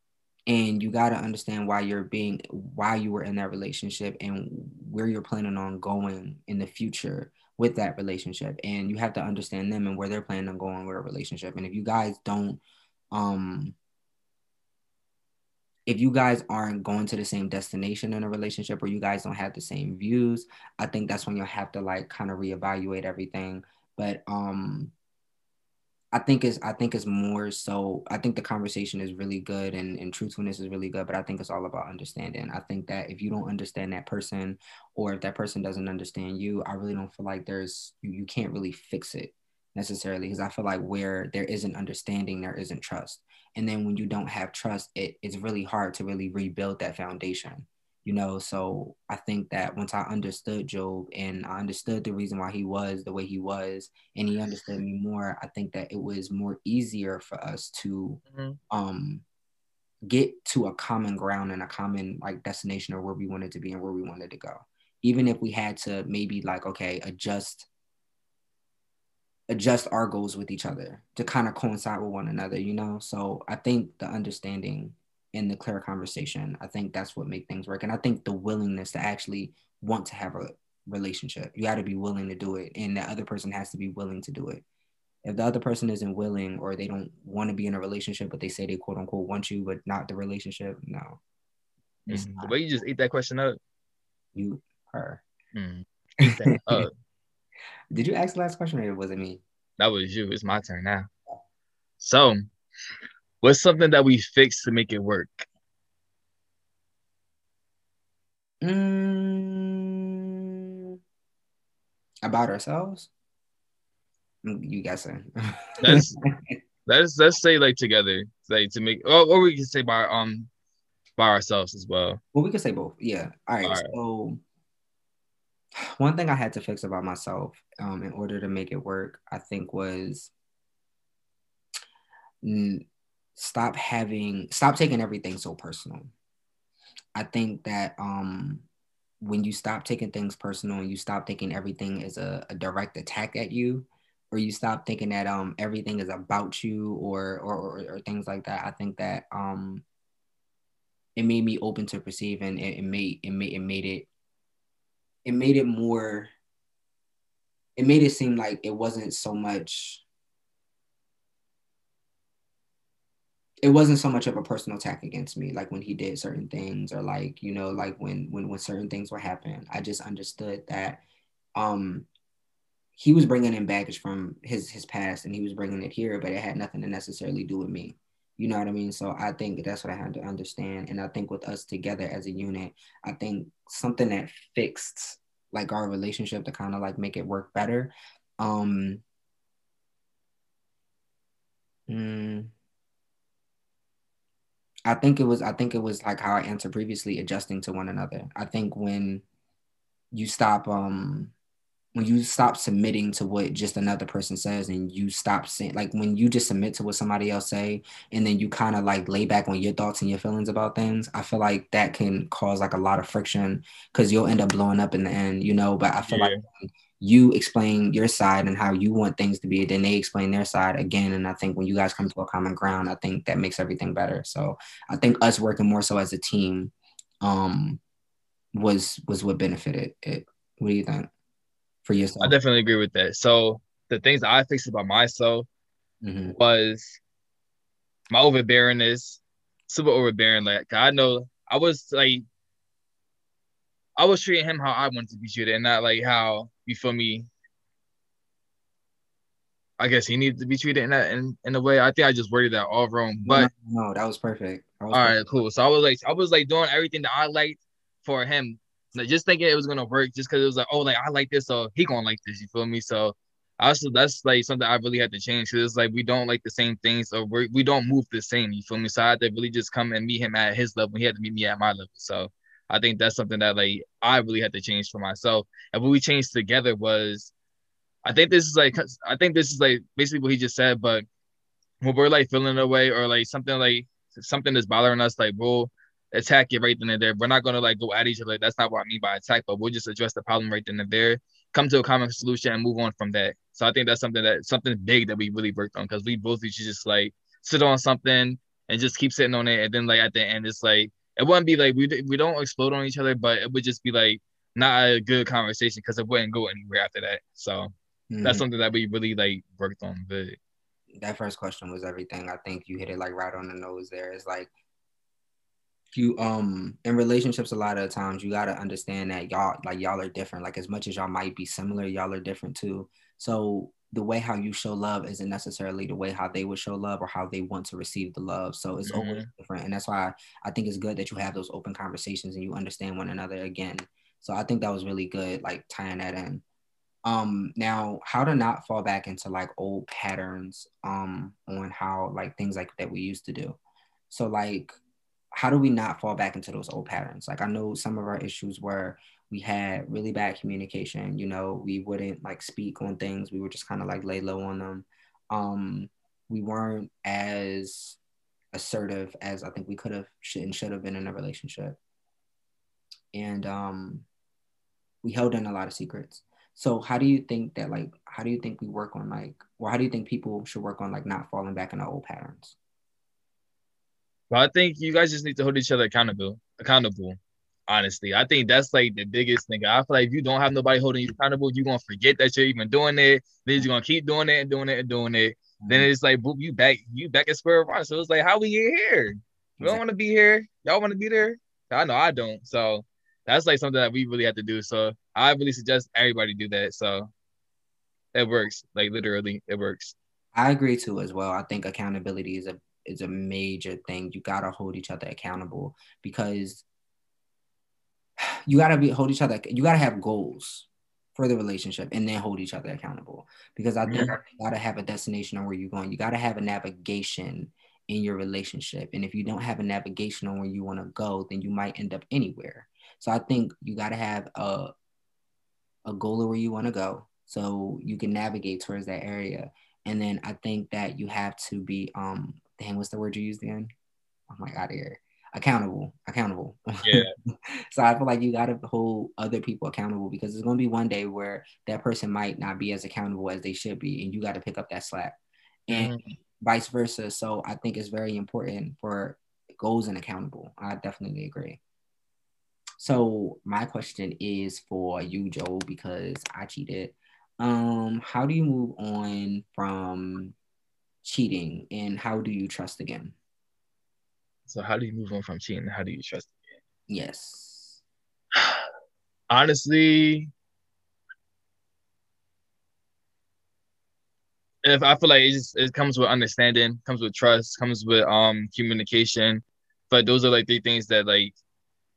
And you got to understand why you're being why you were in that relationship and where you're planning on going in the future with that relationship. And you have to understand them and where they're planning on going with a relationship. And if you guys don't um if you guys aren't going to the same destination in a relationship or you guys don't have the same views i think that's when you'll have to like kind of reevaluate everything but um I think it's I think it's more so I think the conversation is really good and, and truthfulness is really good, but I think it's all about understanding. I think that if you don't understand that person or if that person doesn't understand you, I really don't feel like there's you, you can't really fix it necessarily because I feel like where there isn't understanding, there isn't trust. And then when you don't have trust, it, it's really hard to really rebuild that foundation you know so i think that once i understood job and i understood the reason why he was the way he was and he understood me more i think that it was more easier for us to mm-hmm. um get to a common ground and a common like destination or where we wanted to be and where we wanted to go even if we had to maybe like okay adjust adjust our goals with each other to kind of coincide with one another you know so i think the understanding in the clear conversation. I think that's what make things work. And I think the willingness to actually want to have a relationship. You got to be willing to do it. And the other person has to be willing to do it. If the other person isn't willing or they don't want to be in a relationship, but they say they quote unquote want you, but not the relationship, no. Mm-hmm. Way you just ate that question up. You, her. Mm. Did you ask the last question or it was it me? That was you. It's my turn now. So, What's something that we fix to make it work? Mm, about ourselves? You guessing? let's let's let's say like together, like to make, or, or we can say by um by ourselves as well. Well, we can say both. Yeah. All right. All right. So one thing I had to fix about myself um, in order to make it work, I think was stop having stop taking everything so personal. I think that um when you stop taking things personal and you stop thinking everything is a, a direct attack at you, or you stop thinking that um everything is about you or or, or, or things like that, I think that um it made me open to perceive and it, it made it made it made it it made it more it made it seem like it wasn't so much it wasn't so much of a personal attack against me like when he did certain things or like you know like when when when certain things were happening. I just understood that um he was bringing in baggage from his his past and he was bringing it here but it had nothing to necessarily do with me you know what i mean so i think that's what i had to understand and i think with us together as a unit i think something that fixed like our relationship to kind of like make it work better um mm, I think it was I think it was like how I answered previously, adjusting to one another. I think when you stop um when you stop submitting to what just another person says and you stop saying like when you just submit to what somebody else say and then you kind of like lay back on your thoughts and your feelings about things i feel like that can cause like a lot of friction because you'll end up blowing up in the end you know but i feel yeah. like you explain your side and how you want things to be then they explain their side again and i think when you guys come to a common ground i think that makes everything better so i think us working more so as a team um was was what benefited it. What do you think for yourself? I definitely agree with that. So the things I fixed about myself mm-hmm. was my overbearingness, super overbearing. Like I know I was like I was treating him how I wanted to be treated, and not like how you feel me. I guess he needed to be treated in that in, in a way. I think I just worded that all wrong. But no, no that was perfect. Was all perfect. right, cool. So I was like, I was like doing everything that I liked for him, just thinking it was gonna work, just because it was like, oh, like I like this, so he gonna like this. You feel me? So I also that's like something I really had to change because it's like we don't like the same things or we we don't move the same. You feel me? So I had to really just come and meet him at his level. He had to meet me at my level. So I think that's something that like I really had to change for myself. And what we changed together was, I think this is like I think this is like basically what he just said. But when we're like feeling a way or like something like something that's bothering us, like we'll attack it right then and there. We're not gonna like go at each other. That's not what I mean by attack, but we'll just address the problem right then and there, come to a common solution, and move on from that. So I think that's something that something big that we really worked on because we both used to just like sit on something and just keep sitting on it, and then like at the end it's like it wouldn't be like we we don't explode on each other, but it would just be like not a good conversation because it wouldn't go anywhere after that. So mm-hmm. that's something that we really like worked on. But that first question was everything. I think you hit it like right on the nose. there. It's like you um in relationships a lot of times you got to understand that y'all like y'all are different like as much as y'all might be similar y'all are different too so the way how you show love isn't necessarily the way how they would show love or how they want to receive the love. So it's mm-hmm. always different. And that's why I think it's good that you have those open conversations and you understand one another again. So I think that was really good, like tying that in. Um, now how to not fall back into like old patterns um on how like things like that we used to do. So like how do we not fall back into those old patterns? Like I know some of our issues were we had really bad communication you know we wouldn't like speak on things. We were just kind of like lay low on them. Um we weren't as assertive as i think we could have should and should have been in a relationship. And um we held in a lot of secrets. So how do you think that like how do you think we work on like or how do you think people should work on like not falling back into old patterns well i think you guys just need to hold each other accountable accountable honestly. I think that's like the biggest thing. I feel like if you don't have nobody holding you accountable, you're gonna forget that you're even doing it. Then you're gonna keep doing it and doing it and doing it. Mm-hmm. Then it's like boop, you back, you back at square one. So it's like, how we get here? We don't want to be here. Y'all want to be there? I know I don't. So that's like something that we really have to do. So I really suggest everybody do that. So it works. Like literally, it works. I agree too as well. I think accountability is a is a major thing. You gotta hold each other accountable because you gotta be hold each other. You gotta have goals for the relationship and then hold each other accountable. Because I think you gotta have a destination on where you're going. You gotta have a navigation in your relationship. And if you don't have a navigation on where you want to go, then you might end up anywhere. So I think you gotta have a a goal of where you want to go so you can navigate towards that area. And then I think that you have to be um dang, what's the word you used again? I'm like out of here accountable, accountable. Yeah. so I feel like you got to hold other people accountable because there's going to be one day where that person might not be as accountable as they should be, and you got to pick up that slack, and mm-hmm. vice versa. So I think it's very important for goals and accountable. I definitely agree. So my question is for you, Job, because I cheated. Um, how do you move on from cheating, and how do you trust again? So how do you move on from cheating? How do you trust again? Yes. Honestly, if I feel like it just it comes with understanding, comes with trust, comes with um communication. But those are like three things that like